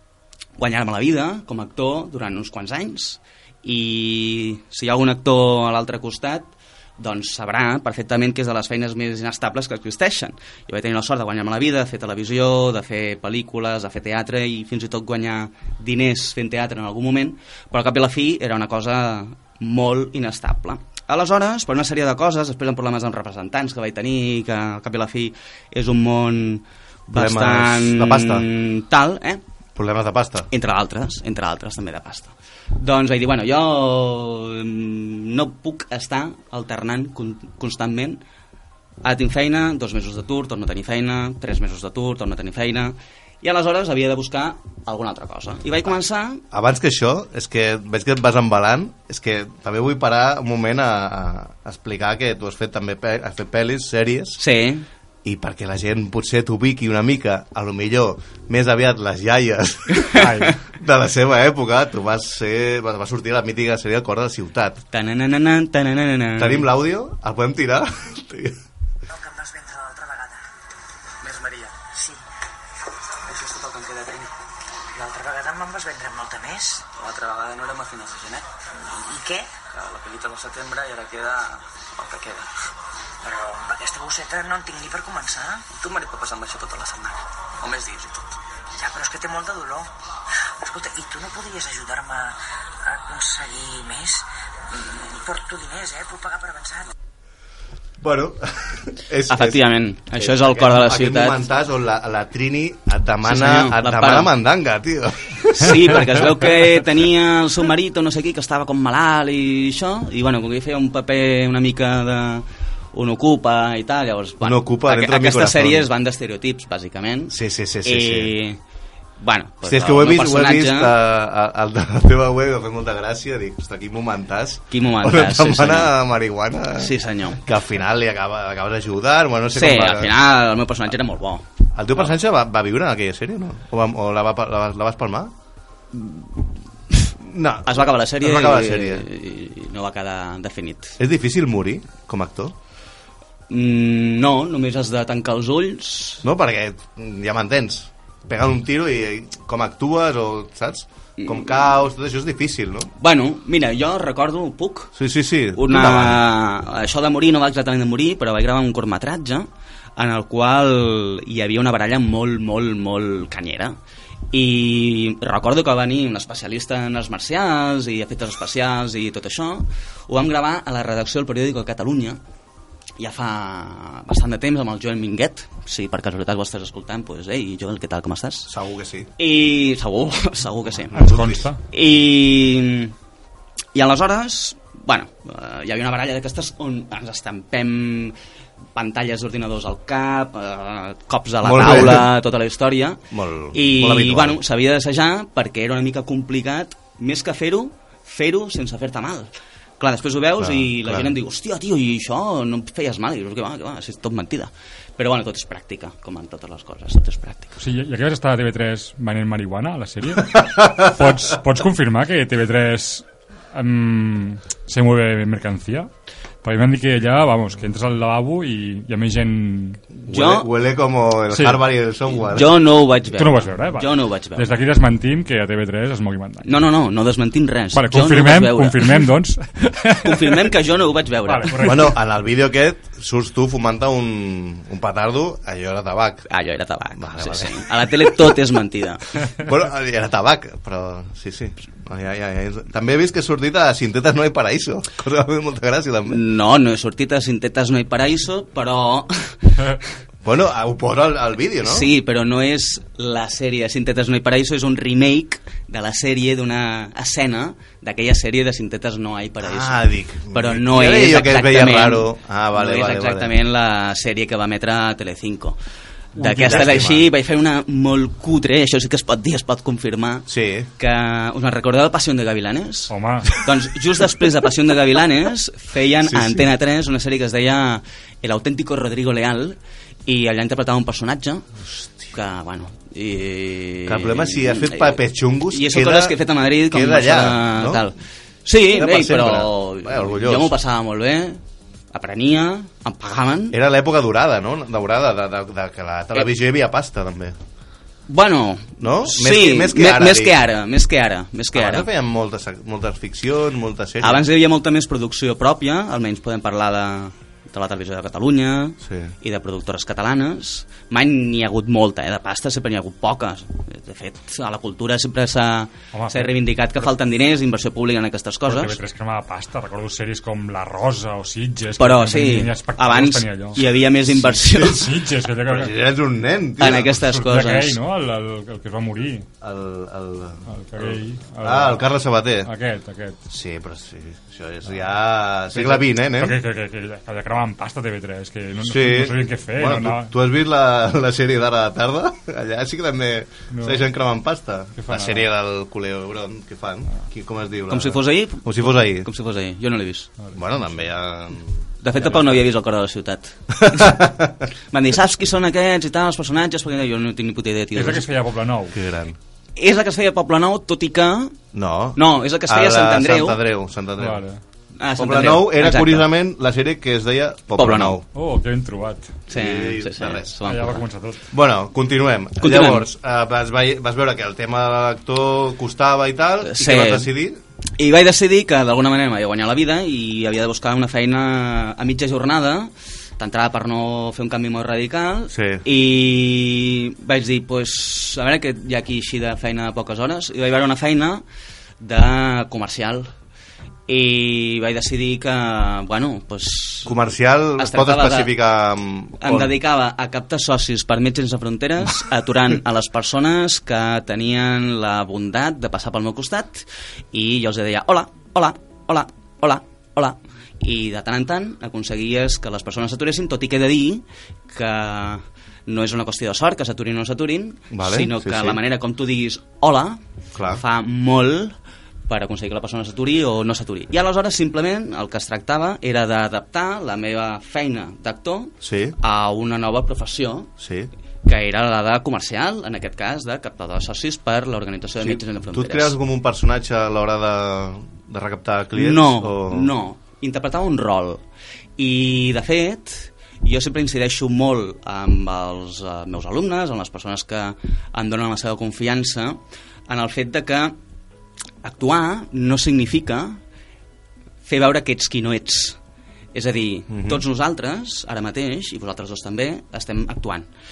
guanyar-me la vida com a actor durant uns quants anys i si hi ha algun actor a l'altre costat doncs sabrà perfectament que és de les feines més inestables que existeixen. Jo vaig tenir la sort de guanyar-me la vida, de fer televisió, de fer pel·lícules, de fer teatre i fins i tot guanyar diners fent teatre en algun moment, però al cap i a la fi era una cosa molt inestable. Aleshores, per una sèrie de coses, després amb problemes amb representants que vaig tenir, que al cap i a la fi és un món Problemes bastant... de pasta. Tal, eh? Problemes de pasta. Entre d'altres, entre d'altres també de pasta. Doncs vaig dir, bueno, jo mm, no puc estar alternant con constantment ara tinc feina, dos mesos d'atur, torno a tenir feina, tres mesos d'atur, torno a tenir feina, i aleshores havia de buscar alguna altra cosa. I vaig començar Abans que això, és que veig que et vas embalant, és que també vull parar un moment a, a explicar que tu has fet també pe- has fet pel·lis, sèries, Sí, i perquè la gent potser t'ubiqui una mica, a lo millor més aviat les iaies Ai. de la seva època, tu vas ser, vas, va sortir la mítica sèrie El cor de la ciutat. Tananana, tananana. Tenim l'àudio? El podem tirar? El que em vas vendre l'altra vegada. Més Maria? Sí. Això és tot el que em queda, Trini. L'altra vegada me'n vas vendre molta més? L'altra vegada no érem a finals de gener. I què? Que la pel·lita del setembre i ara queda el que queda. Però amb aquesta bosseta no en tinc ni per començar. Tu m'he de passar amb això tota la setmana. O més dies i tot. Ja, però és que té molt de dolor. Escolta, i tu no podries ajudar-me a aconseguir més? Mm, Porto diners, eh? Puc pagar per avançat. bueno, és, Efectivament, això és el cor de la ciutat. Aquest momentàs on la, la Trini et demana, Sí, senyor, et la demana para. mandanga, tio. Sí, perquè es veu que tenia el seu marit o no sé qui, que estava com malalt i això, i bueno, com que feia un paper una mica de un ocupa i tal, llavors... Bueno, Un ocupa aqu- dentro de mi Aquestes corazón. sèries van d'estereotips, bàsicament. Sí, sí, sí, sí, I, sí. Bueno, Pues pues, sí, és que ho he el meu vist, ho he vist eh, personatge- a, a, a la teva web, em fa molta gràcia, dic, hosta, quin momentàs. Quin momentàs, Una sí, setmana senyor. marihuana. Sí, senyor. Que al final li acaba, acabes d'ajudar, bueno, no sé Sí, com va. al final el meu personatge era molt bo. El teu personatge va, va viure en aquella sèrie, no? O, va, o la, va, pa- la, vas- la vas palmar? No. Mm. Es va acabar la sèrie, Es va acabar la i- sèrie. i, i no va quedar definit. És difícil morir com a actor? Mm, no, només has de tancar els ulls. No, perquè mm, ja m'entens. Pegant un tiro i i com actues o, saps? Com caos, tot això és difícil, no? Bueno, mira, jo recordo, puc, Sí, sí, sí. Tota tu davant. una... Això de morir no va exactament de morir, però vaig gravar un curtmetratge en el qual hi havia una baralla molt, molt, molt canyera. I recordo que va venir un especialista en arts marcials i efectes especials i tot això. Ho vam gravar a la redacció del periòdico de Catalunya, ja fa bastant de temps, amb el Joel Minguet. Si per casualitat ho estàs escoltant, doncs, ei, Joel, què tal, com estàs? Segur que sí. I segur, segur que sí. Ens consta. I, i aleshores, bueno, eh, hi havia una baralla d'aquestes on ens estampem pantalles d'ordinadors al cap, eh, cops a la Molt bé. taula, tota la història. Molt- I, molt habitual. bueno, s'havia d'assajar perquè era una mica complicat, més que fer-ho, fer-ho sense fer-te mal. Clar, després ho veus Clar, i la clar. gent em diu hòstia, tio, i això no em feies mal. I dius, que va, que va, és tot mentida. Però, bueno, tot és pràctica, com en totes les coses, tot és pràctica. Sí, ja ja que vas estar a TV3 venent marihuana a la sèrie, pots, pots confirmar que TV3 um, se mueve mercancía? Perquè m'han dit que allà, vamos, que entres al lavabo i hi ha més gent... Huele, Jo- huele como el Sí. Harvard y el software. Jo no ho vaig veure. Tu no ho vas veure, eh? Va. Jo no ho vaig veure. Des d'aquí desmentim que a TV3 es mogui mandant. No, no, no, no desmentim res. Vale, jo confirmem, no ho vaig veure. confirmem, doncs. confirmem que jo no ho vaig veure. Vale, correcte. Bueno, en el vídeo aquest surts tu fumant un, un petardo, allò era tabac. Allò Ah, era tabac. Vale, sí, vale. sí. A la tele tot és mentida. Bueno, era tabac, però sí, sí. Ja, ja, ja. També he vist que he sortit a Sintetas no hay paraíso, cosa que m'ha fet molta gràcia també. No, no he sortit a Sintetas no hay paraíso, però... Bueno, ho posa al, al vídeo, no? Sí, però no és la sèrie de Sintetas no hay paraíso, és un remake de la sèrie d'una escena d'aquella sèrie de Sintetas no hay paraíso. Ah, dic, Però no ja és deia jo que es veia exactament, raro. Ah, vale, no és vale, vale. exactament la sèrie que va emetre Telecinco. D'aquesta quina d'així llàstima. vaig fer una molt cutre, i això sí que es pot dir, es pot confirmar, Sí. que us en recordeu de Passió de Gavilanes? Home, Doncs just després de Pasión de Gavilanes feien Sí, a sí. Antena 3 una sèrie que es deia El auténtico Rodrigo Leal i allà interpretava un personatge que, bueno... I... Que el problema és si has fet papers xungos, I això queda- coses que he fet a Madrid com queda allà, persona no? tal. Sí, Queda bé, per sempre. però Vaja, orgullós. jo m'ho passava molt bé, aprenia, em pagaven... Era l'època dorada, no? Daurada, de, de, de que Eh. la televisió hi havia pasta, també. Bueno, No? sí, Més que- més que me- ara, més dic. Ah, que ara, més que ara, més que Abans ara. no feien moltes, moltes ficcions, moltes sèries. Abans hi havia molta més producció pròpia, almenys podem parlar de, de la televisió de Catalunya Sí. i de productores catalanes. Mai n'hi ha hagut molta, eh? de pasta sempre n'hi ha hagut poques. De fet, a la cultura sempre s'ha Home, s'ha reivindicat que falten diners, inversió pública en aquestes però coses. TV3 cremava pasta, recordo sèries com La Rosa o Sitges... que Però tenien- sí, tenien espectacles, abans tenia allò. hi havia més inversió Sitges, que allò Però si que... eres un nen, tio. en aquestes surt coses. d'aquell, no? El, el, el que es va morir. El, el... El que aquell, el- Ah, el Carles Sabater. Aquest, aquest. Sí, però sí, això és ja segle XX, eh, Però nen? Que, que, que, que, que ja cremaven pasta TV3, que no, Sí. no, no sabien què fer. Bueno, no, tu, anava- tu has vist la, la sèrie d'ara de tarda? Allà sí que també no. No. segueixen cremant pasta. Què fan Ah. La sèrie del Culebron, què fan? Qui, com es diu? Com la... si fos ahir? Com si fos ahir. Com si fos ahir, jo no l'he vist. Ah. Bueno, també hi ha... De fet, tampoc no havia vist el cor de la ciutat. Van dir, saps qui són aquests i tal, els personatges? Perquè jo no tinc ni puta idea, tio. És la que es feia a Poble Nou. Que gran. És la que es feia a Poble Nou, tot i que No. No, és el que es feia a la Sant Andreu. Sant Andreu, Sant Andreu. Vale. Ah, Sant Poble Andreu. Nou era, Exacte. curiosament, la sèrie que es deia Poble, Poble Nou. Nou. Oh, que ben trobat. Sí, Sí, sí, sí, de res. s'ho van Allà va posar. començar tot. Bueno, continuem. Continuem. Llavors, eh, vas, vai- vas veure que el tema de l'actor costava i tal, Sí. i què vas decidir? I vaig decidir que d'alguna manera m'havia guanyat la vida i havia de buscar una feina a mitja jornada, d'entrada per no fer un canvi molt radical, Sí. i vaig dir, pues, a veure que hi ha aquí així de feina de poques hores, i vaig veure una feina de comercial, i vaig decidir que, bueno, pues, Comercial, es Es pot tractava de- especificar... amb- Em on? dedicava a captar socis per Metges Sense Fronteres, aturant a les persones que tenien la bondat de passar pel meu costat i jo els deia hola, hola, hola, hola, hola i de tant en tant aconseguies que les persones s'aturessin, tot i que he de dir que no és una qüestió de sort que s'aturin o no s'aturin, Vale, sinó sí, que sí. la manera com tu diguis hola Clar. fa molt per aconseguir que la persona s'aturi o no s'aturi. I aleshores simplement el que es tractava era d'adaptar la meva feina d'actor Sí. a una nova professió Sí. que era la de comercial, en aquest cas, de captador de socis per l'organització de sí. sí, Metges Sense Tu et Fronteres. crees com un personatge a l'hora de, de recaptar clients? No, o... no. Interpretava un rol. I, de fet, jo sempre incideixo molt amb els eh, meus alumnes, amb les persones que em donen la seva confiança, en el fet de que actuar no significa fer veure que ets qui no ets. És a dir, mm -hmm. tots nosaltres, ara mateix, i vosaltres dos també, estem actuant.